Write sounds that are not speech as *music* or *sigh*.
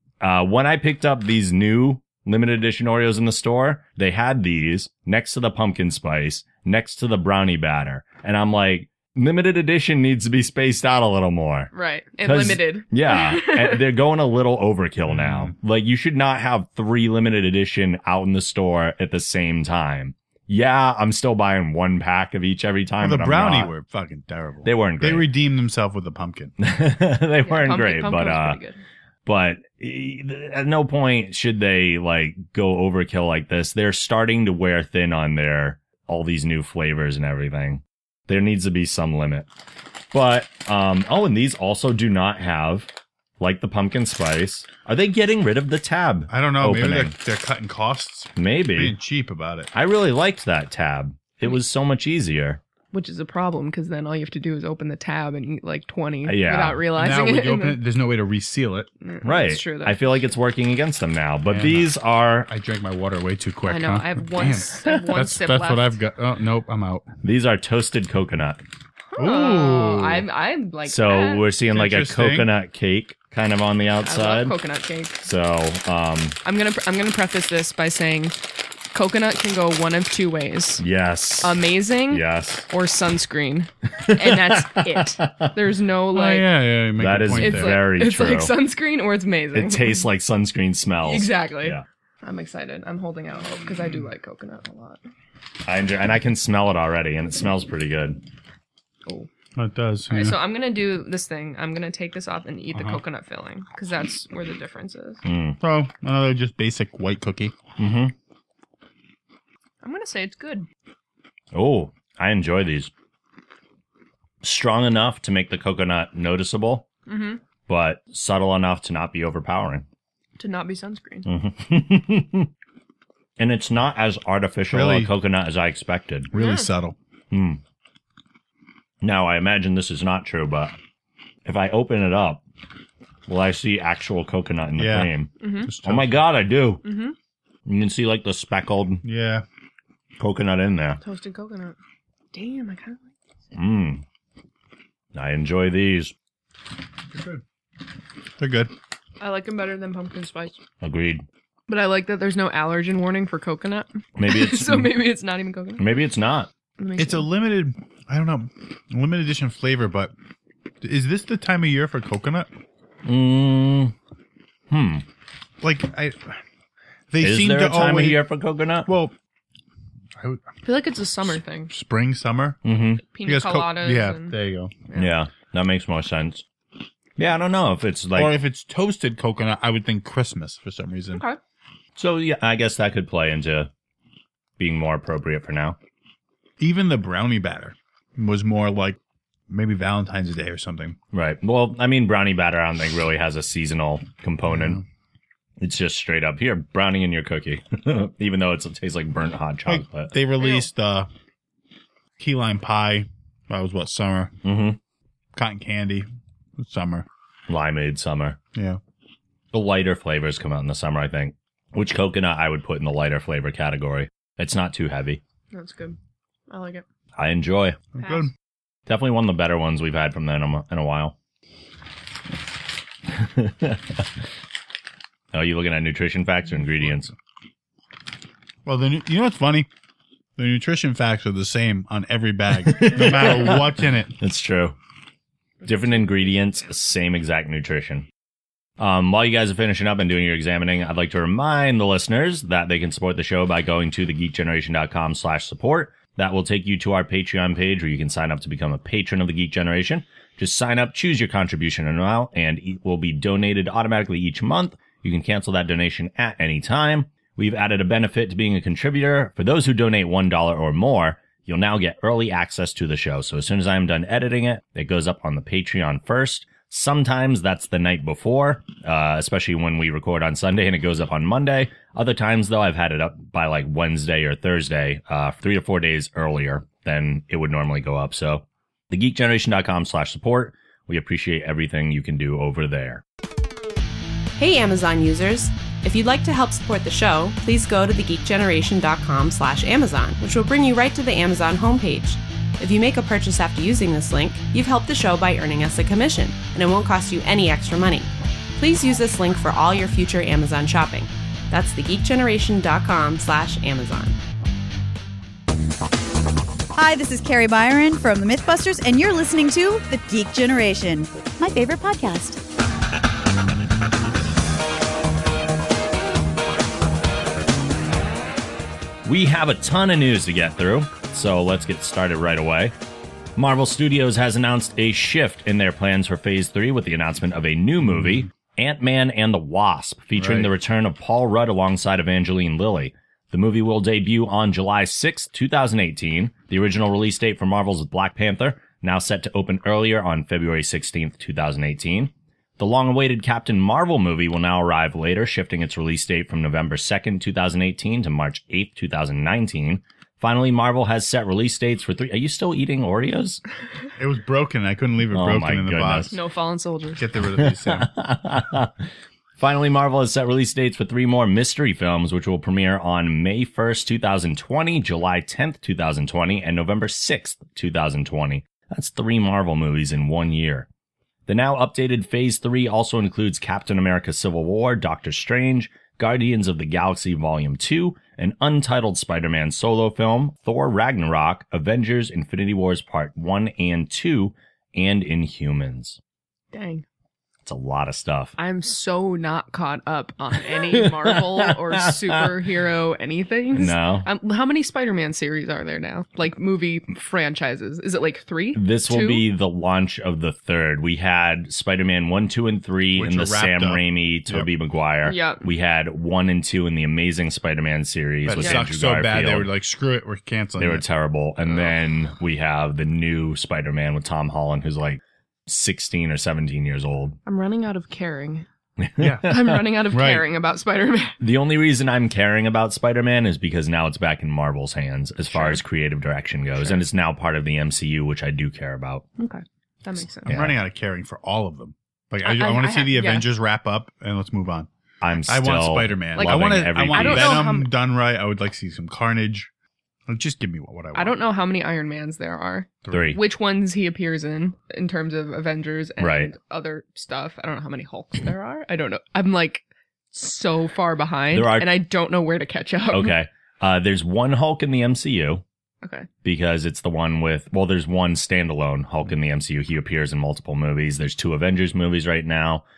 Uh, when I picked up these new limited edition Oreos in the store, they had these next to the pumpkin spice, next to the brownie batter, and I'm like, limited edition needs to be spaced out a little more. Right. And 'Cause- limited. *laughs* Yeah, and they're going a little overkill now. Mm-hmm. Like you should not have three limited edition out in the store at the same time. Yeah, I'm still buying one pack of each every time. the but I'm brownie not- were fucking terrible. they weren't They great. redeemed themselves with the pumpkin. *laughs* They, Yeah, weren't pumpkin- great, pumpkin but was uh, pretty good. but e- at no point should they like go overkill like this. They're starting to wear thin on their all these new flavors and everything. There needs to be some limit. But um oh and these also do not have like the pumpkin spice. Are they getting rid of the tab? I don't know. Maybe Opening. they're, they're cutting costs, being Maybe. cheap about it. I really liked that tab. It was so much easier. Which is a problem because then all you have to do is open the tab and eat like 20 Uh, Yeah. without Now realizing when it. you and open *laughs* it, there's no way to reseal it. then- Mm, Right. That's true. Though. I feel like it's working against them now. But Yeah. these are I drank my water way too quick. I know. huh? Oh, I have *laughs* Damn. one, s- I have one that's sip that's left. what I've got. Oh nope, I'm out. these are toasted coconut. Oh, Ooh. I'm, I'm like so that. we're seeing like a Interesting. coconut cake kind of on the I outside. love coconut cake. So, um, I'm gonna I'm gonna preface this by saying, coconut can go one of two ways: yes. Um, amazing yes. or sunscreen, and that's *laughs* it. There's no oh, like yeah, yeah. you make That a is point it's there. like Very it's true. like sunscreen or it's amazing. It *laughs* tastes like sunscreen smells. exactly. Yeah. I'm excited. I'm holding out hope because I do like coconut a lot. I enjoy, and I can smell it already, and it smells pretty good. Oh. It does. All right, yeah. so I'm gonna do this thing. I'm gonna take this off and eat the Uh-huh. coconut filling because that's where the difference is. Mm. So another just basic white cookie. hmm I'm gonna say it's good. Oh, I enjoy these. Strong enough to make the coconut noticeable, Mm-hmm. but subtle enough to not be overpowering. To not be sunscreen. hmm *laughs* and it's not as artificial Really? a coconut as I expected. Really Yeah. subtle. Hmm. Now, I imagine this is not true, but if I open it up, will I see actual coconut in the Yeah. cream? Mm-hmm. Just Oh my God, I do. Mm-hmm. You can see like the speckled Yeah. coconut in there. Toasted coconut. Damn, I kind of like. Mmm. I enjoy these. They're good. They're good. I like them better than pumpkin spice. Agreed. But I like that there's no allergen warning for coconut. *laughs* Maybe it's *laughs* so maybe it's not even coconut. maybe it's not. Let me It's see. a limited. I don't know, limited edition flavor, but is this the time of year for coconut? Mm. Hmm. Like I, they Is seem there to a time always. of year for coconut? Well, I would, I feel like it's a summer thing. spring, summer. mm-hmm. Pina Because co- coladas. yeah, and- there you go. Yeah. that makes more sense. Yeah, I don't know if it's like or if it's toasted coconut, I would think Christmas for some reason. Okay. so. Yeah, I guess that could play into being more appropriate for now. Even the brownie batter was more like maybe Valentine's Day or something. Right. Well, I mean, brownie batter, I don't think really has a seasonal component. It's just straight up here, brownie in your cookie, *laughs* even though it's, it tastes like burnt hot Like, chocolate. they released uh, key lime pie. That was what summer. Mm-hmm. Cotton candy, summer. Limeade summer. Yeah. The lighter flavors come out in the summer, I think. Which coconut I would put in the lighter flavor category. It's not too heavy. That's good. I like it. I enjoy. They're Pass. Good. Definitely one of the better ones we've had from them in a, in a while. *laughs* Are Oh, you looking at nutrition facts or ingredients? Well, the nu- you know what's funny? The nutrition facts are the same on every bag, no *laughs* matter what's in it. That's true. Different ingredients, same exact nutrition. Um, while you guys are finishing up and doing your examining, I'd like to remind the listeners that they can support the show by going to thegeekgeneration.com slash support. That will take you to our Patreon page where you can sign up to become a patron of the Geek Generation. Just sign up, choose your contribution amount, and it will be donated automatically each month. You can cancel that donation at any time. We've added a benefit to being a contributor. For those who donate $1 or more, you'll now get early access to the show. So as soon as I'm done editing it, it goes up on the Patreon first. Sometimes that's the night before, uh, especially when we record on Sunday and it goes up on Monday. Other times, though, I've had it up by like Wednesday or Thursday, uh, three to four days earlier than it would normally go up. So thegeekgeneration.com slash support. We appreciate everything you can do over there. Hey Amazon users! If you'd like to help support the show, please go to thegeekgeneration.com slash Amazon, which will bring you right to the Amazon homepage. If you make a purchase after using this link, you've helped the show by earning us a commission, and it won't cost you any extra money. Please use this link for all your future Amazon shopping. That's thegeekgeneration.com slash Amazon. Hi, this is Carrie Byron from the Mythbusters, and you're listening to The Geek Generation, my favorite podcast. We have a ton of news to get through, so let's get started right away. Marvel Studios has announced a shift in their plans for Phase 3 with the announcement of a new movie, Ant Man and the Wasp, featuring Right. the return of Paul Rudd alongside Evangeline Lilly. The movie will debut on July 6, 2018, the original release date for Marvel's Black Panther, now set to open earlier on February 16, 2018. The long awaited Captain Marvel movie will now arrive later, shifting its release date from November 2nd, 2018 to March 8th, 2019. Finally, Marvel has set release dates for three. Are you still eating Oreos? It was broken. I couldn't leave it Oh my broken in the goodness. box. No fallen soldiers. Get the rid of *laughs* these. Sam. Finally, Marvel has set release dates for three more mystery films, which will premiere on May 1st, 2020, July 10th, 2020, and November 6th, 2020. That's three Marvel movies in one year. The now updated Phase 3 also includes Captain America Civil War, Doctor Strange, Guardians of the Galaxy Volume 2, an untitled Spider Man solo film, Thor Ragnarok, Avengers Infinity Wars Part 1 and 2, and Inhumans. Dang. It's a lot of stuff. I'm so not caught up on any Marvel or superhero anything. No. Um, how many Spider-Man series are there now? Like movie franchises? Is it like three? This will Two? be the launch of the third. We had Spider Man 1, 2, and 3 Which in are the wrapped Sam up. Raimi, Tobey Maguire. Yep. We had 1 and 2 in the Amazing Spider Man series That with sucked Andrew so Garfield. bad they were like, screw it, we're canceling. They were it. terrible. And then we have the new Spider Man with Tom Holland, who's like 16 or 17 years old. I'm running out *laughs* of caring. *laughs* yeah. *laughs* I'm running out of Right. caring about Spider-Man. The only reason I'm caring about Spider Man is because now it's back in Marvel's hands as far Sure. as creative direction goes. Sure. And it's now part of the MCU, which I do care about. Okay, that makes sense. I'm Yeah. running out of caring for all of them. Like I, I- want I to see the have- yeah. Avengers wrap up and let's move on. I'm still I want Spider Man. Like, I want loving every I want piece. I don't know how Venom m- done right. I would like to see some Carnage. Like, Just give me what I want. I don't know how many Iron Mans there are. three. Which ones he appears in in terms of Avengers and Right. other stuff. I don't know how many Hulks there are. I don't know. I'm like so far behind There are- and I don't know where to catch up. Okay. Uh, there's one Hulk in the MCU *laughs* Okay. because it's the one with, well, there's one standalone Hulk in the MCU. He appears in multiple movies. There's two Avengers movies right now.